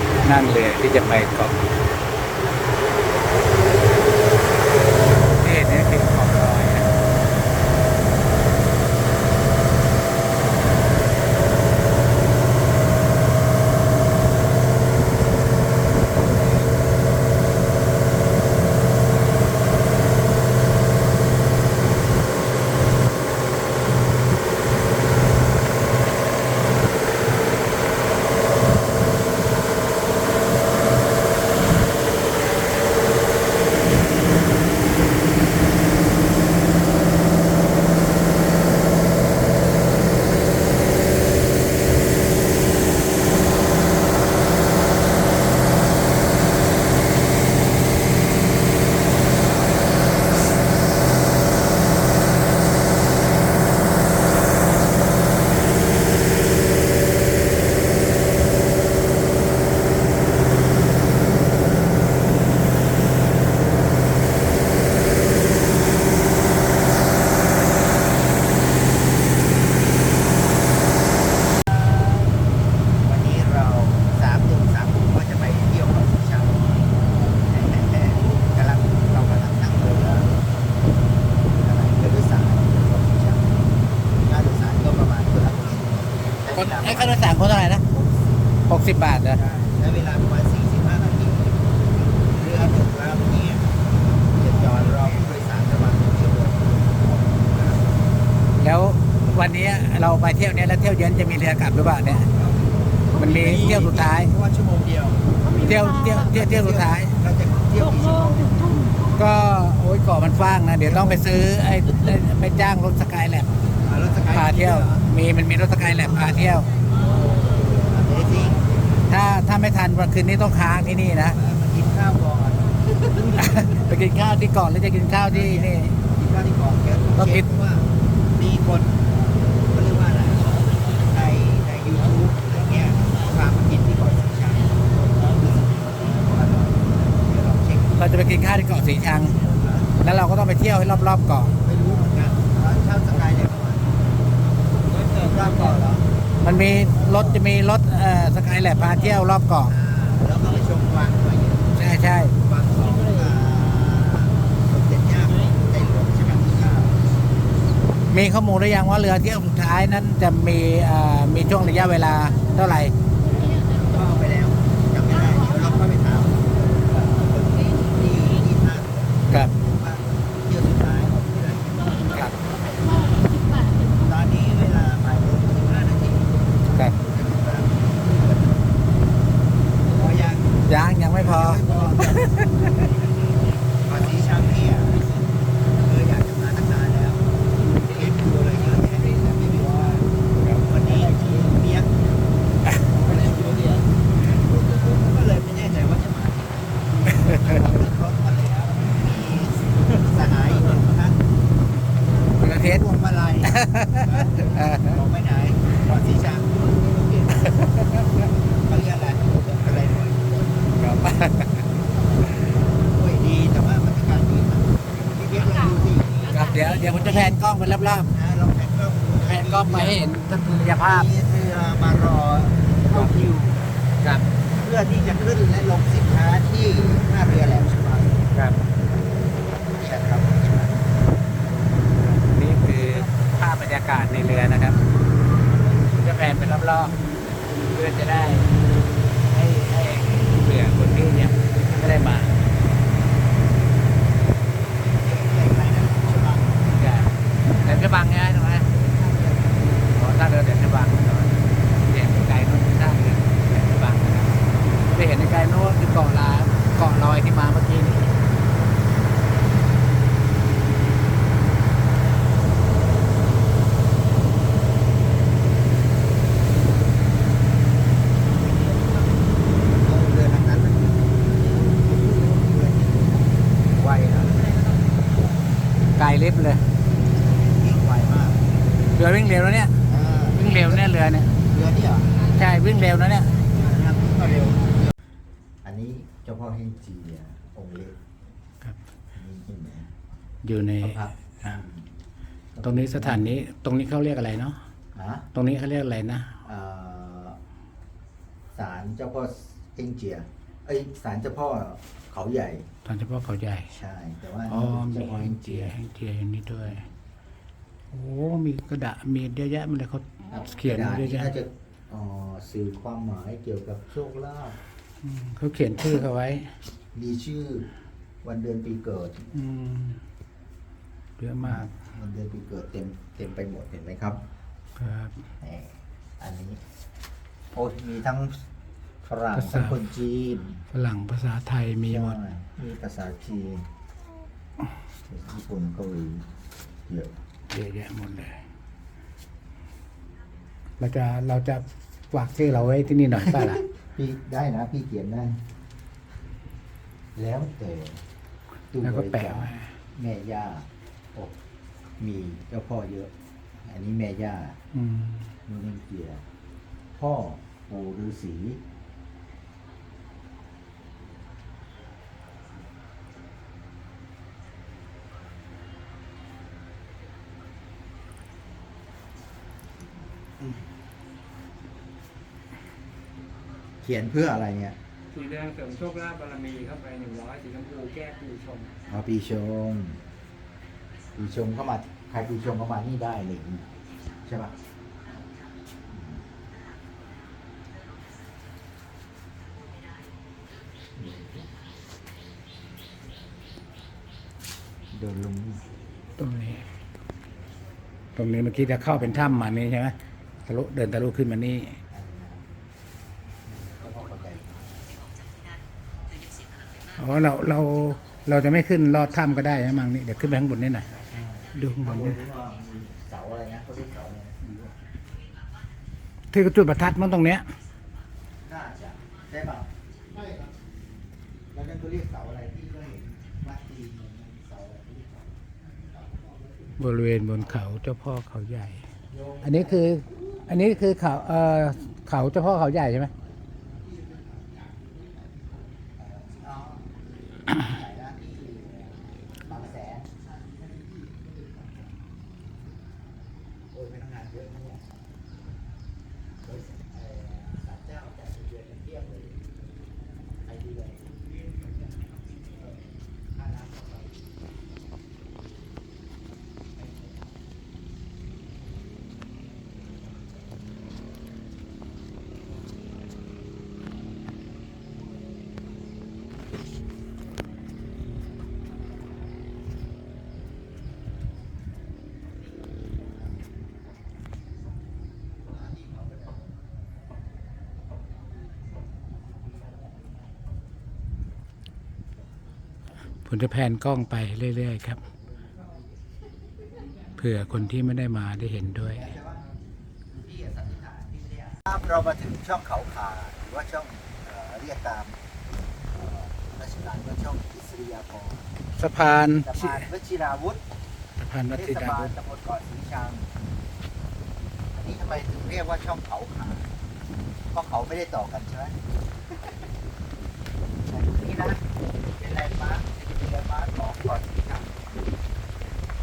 นั่งเรือที่จะไปเกาะนี่นี่คือเกาะลอยนะ วันนี้เราสามหนุ่มสามหนุ่มก็จะไปเที่ยวเกาะสีชังกำลังเรากำลังนั่งเรือกำลังเรือโดยสารเกาะสีชังค่าโดยสารก็ประมาณคนละคน คนให้ค่าโดยสารคนเท่าไหร่นะหก สิบบาทนะใช้เวลาประมาณ45นาทีเรือถึงแล้วเนี่ยจะจอดรอผู้โดยสารประมาณหนึ่งชั่วโมงแล้ววันนี้เราไปเที่ยวเนี้ยแล้วเที่ยวเย็นจะมีเรือกลับหรือเปล่าเนี่ย มันมีเที่ยวสุดท้าย เพราะว่าชั่วโมงเดียวเที่ยวเที่ยวเที่ยวเที่ยวสุดท้าย เราจะเที่ยวกี่ชั่วโมงก็โอ้ยเกาะมันฟ้างนะ เดี๋ยวต้องไปซื้อไอ้ไอ้ไปจ้างรถสกายแลบอ่ารถสกายพาเที่ยว มีมันมีรถสกายแลบพาเที่ยวเดซิ่ง ถ้าถ้าไม่ทันวันคืนนี้ต้องค้างที่นี่นะ มากินข้าวก่อนไปกินข้าวที่เกาะหรือจะกินข้าวที่นี่ กินข้าวที่ก่อนเดี๋ยวต้องคิดเช็คว่ามีคนเขาเรียกว่าอะไรในในยูทูบอะไรเงี้ยพามากินที่เกาะสีชังเดี๋ยวลองเช็คเราจะไปกินข้าวที่เกาะสีชัง แล้วเราก็ต้องไปเที่ยวให้รอบๆเกาะไม่รู้เหมือนกันว่าเช่าสกายเลยประมาณรอบเกาะเหรอ มันมีรถจะมีรถเอ่อสกายแลบพาเที่ยวรอบเกาะอ่าแล้วก็ไปชมวังด้วยใช่ใช่วังของอ่าสมเด็จย่าในหลวงรัชกาลที่เก้ามีข้อมูลหรือยังว่าเรือเที่ยวสุดท้ายนั้นจะมีเอ่อมีช่วงระยะเวลาเท่าไหร่ ก็เอาไปแล้วจำไม่ได้เดี๋ยวเราก็ไปถามคนที่ที่ท่า กับ ว่าเที่ยวสุดท้ายของที่ไหน กับ ตอนนี้เวลาบ่ายโมงสิบห้านาที กับ พอยัง ยังยังไม่พอ ไม่พอก่อนสีชังเนี่ยเคยอยากจะมาตั้งนานแล้วเห็นดูอะไรเยอะแยะแต่ไม่รู้ว่าวันนี้เมียก็เลยก็เลยไม่แน่ใจว่าจะมาเพราะอะไรอะมีสหายหนึ่งท่าน คุณอาทิตย์ พวงมาลัย เออ บอกไปไหนก่อนสีชังเขาเรียกอะไรอะไรหน่อยครับโอ้ยดีแต่ว่าบรรยากาศดีมากพี่เบียกลองดูสิครับเดี๋ยวเดี๋ยวผมจะแพนกล้องไปรอบนะลองแผนกล้องดูๆแพนกล้องไปให้เห็นทัศนียภาพมีเรือมารอเข้าคิว ครับ เพื่อที่จะขึ้นและลงสินค้าที่ท่าเรือแหลมฉบัง ครับ เนี่ยครับ นี่คือภาพบ รรยากาศในเรือนะครับ จะแพนไปรอบๆเพื่อจะได้ให้ให้เผื่อคนที่เนี่ยไม่ได้มาใกล้ๆนบังแหลมฉบังไงถูกไหมอ๋อท่าเรือแหลมฉบังเนี่ยไกลโน้นท่าเรือแหลมฉบังนะครับไปเห็นในไกลโน้นคือเกาะลาเกาะลอยที่มาเมื่อกี้นี่ เอาเรือทางนั้นนะไวนะ ไกลลิฟต์เลย วิ่งไวมาก เรือวิ่งเร็วแล้วเนี่ยอ่าวิ่งเร็วเนี่ยเรือเนี่ย เรือนี่เหรอใช่วิ่งเร็วนะเนี่ยนะครับก็เร็ว อันนี้เจ้าพ่อเฮงจีอะองค์เล็กครับนี่เห็นไหมอยู่ใน พระพักตร์อ่า ตรงนี้สถานนี้ตรงนี้เขาเรียกอะไรเนาะ ฮะตรงนี้เขาเรียกอะไรนะ เอ่อศาลเจ้าพ่อเอ็งเจียไอยศาลเจ้าพ่อเขาใหญ่ ตอนเฉพาะเขาใหญ่ ใช่ แต่ว่าอ๋อเจ้ามีพ่อแห้เอ็งงเจีเจียย แห้งเจียอย่างนี้ด้วย โอ้มีกระดาษมีเยอะแยะมันเลยเขาครับเขียนกระดาษเยอะนี่แยะน่าจะอ๋อสื่อความหมายเกี่ยวกับโชคลาภอืมเขาเขียนชื่อเขาไว้ มีชื่อวันเดือนปีเกิดอืมเยอะมาก วันเดือนปีเกิดเต็มเต็มไปหมดเห็นไหมครับ ครับแหมอันนี้โอ้ยมีทั้งฝรั่งทั้งคนจีนฝรั่งภาษาไทยมีหมดใช่มีภาษาจีนญี่ปุ่นเกาหลีเยอะ เยอะแยะหมดเลย เราจะเราจะฝากชื่อเราไว้ที่นี่หน่อยป่ะล่ะ พี่ได้นะ พี่เขียนได้ แล้วแต่ตู้แล้วบก็ริแปะจาคไว้ แม่ย่าโอ้มีเจ้าพ่อเยอะ อันนี้แม่ย่าอืม นุ่นเกียร์พ่อปู่ฤาษี เขียนเพื่ออะไรเนี่ยสีแดงเสริมโชคลาภบารมีเข้าไปหนึ่งร้อยสีชมพูแก้ปีชงเอาปีชง ปีชงเข้ามาใครปีชงเข้ามานี่ได้หนึ่งใช่ปะเดินลงนี่ตรงนี้ ตรงนี้เมื่อกี้จะเข้าเป็นถ้ำมานี่ใช่ไหม ทะลุเดินทะลุขึ้นมานี่ก็พอเข้าใจอ๋อเราเราเราจะไม่ขึ้นลอดถ้ำก็ได้นะมังนี่เดี๋ยวขึ้นไปข้างบนนี่หน่อยดูข้างบนบนนี่นี้ว่ามีเสาอะไรนะเขาเรียกเสาอะไระที่จุดประทัดมันตรงเนี้ยน่าจะใช่เปล่าไม่ครับแล้วนั่นเขาเรียกเสาอะไรที่ก็เห็นวัดจีนเสาอะไรบริเวณบนเขาเจ้าพ่อเขาใหญ่ อันนี้คือ อันนี้คือเขาเอ่อเขาเจ้าพ่อเขาใหญ่ใช่ไหม อ๋อไหนนะที่บางแสนโอ้ยพนักงานเยอะนะเนี่ยบริษัทเอ่อศาลเจ้าจัดเดือนกันเทียบเลยไอเดียค่าน้ำค่าไฟ ผมจะแพนกล้องไปเรื่อย ๆ ครับ เผื่อคนที่ไม่ได้มาได้เห็นด้วย ครับเรามาถึงช่องเขาขาหรือว่าช่องเอ่อเรียกตามเอ่อราชการว่าช่องอิสริยาภรณ์สะพานสะพานวชิราวุธ สะพานวัดเทติศดาบาลวุฒตำบลเกาะสีชัง อันนี้ทำไมถึงเรียกว่าช่องเขาขาเพราะเขาไม่ได้ต่อกันใช่ไหมแต่ตรงนี้นะ เป็นแลนด์มาร์คเป็นแลนด์มาร์ คของเกาะสีชัง